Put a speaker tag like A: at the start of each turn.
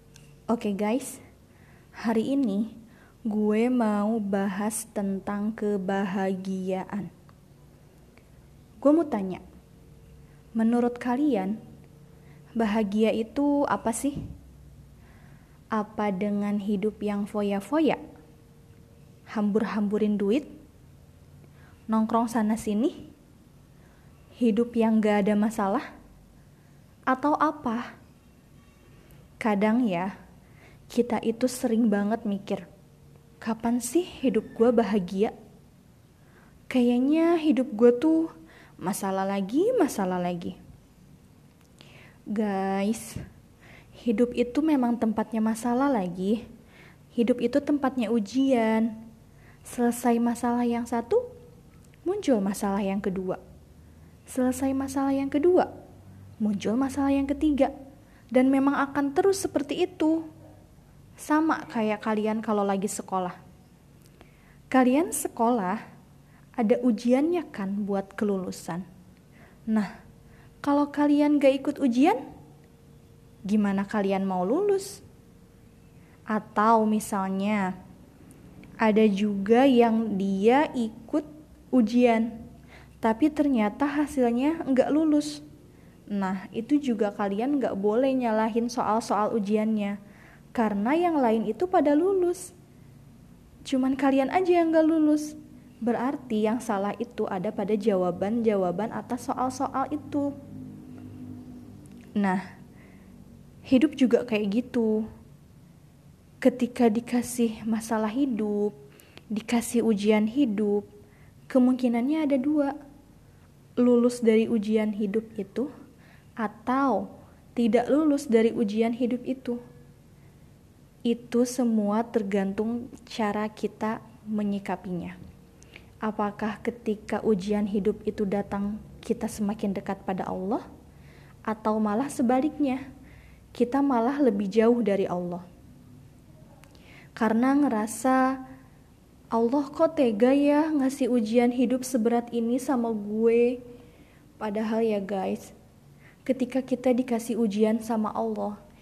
A: Oke guys, hari ini gue mau bahas tentang kebahagiaan. Gue mau tanya, menurut kalian bahagia itu apa sih? Apa dengan hidup yang foya-foya? Hambur-hamburin duit? Nongkrong sana sini? Hidup yang gak ada masalah? Atau apa? Kadang ya, kita itu sering banget mikir, kapan sih hidup gue bahagia? Kayaknya hidup gue tuh masalah lagi, masalah lagi. Guys, hidup itu memang tempatnya masalah lagi. Hidup itu tempatnya ujian. Selesai masalah yang satu, muncul masalah yang kedua. Selesai masalah yang kedua, muncul masalah yang ketiga. Dan memang akan terus seperti itu. Sama kayak kalian kalau lagi sekolah. Kalian sekolah, ada ujiannya kan buat kelulusan. Nah, kalau kalian gak ikut ujian, gimana kalian mau lulus? Atau misalnya, ada juga yang dia ikut ujian, tapi ternyata hasilnya nggak lulus. Nah, itu juga kalian nggak boleh nyalahin soal-soal ujiannya, karena yang lain itu pada lulus. Cuman kalian aja yang nggak lulus. Berarti yang salah itu ada pada jawaban-jawaban atas soal-soal itu. Nah, hidup juga kayak gitu. Ketika dikasih masalah hidup, dikasih ujian hidup, kemungkinannya ada dua. Lulus dari ujian hidup itu atau tidak lulus dari ujian hidup itu. Itu semua tergantung cara kita menyikapinya. Apakah ketika ujian hidup itu datang, kita semakin dekat pada Allah, atau malah sebaliknya, kita malah lebih jauh dari Allah karena ngerasa Allah kok tega ya ngasih ujian hidup seberat ini sama gue. Padahal ya guys, ketika kita dikasih ujian sama Allah,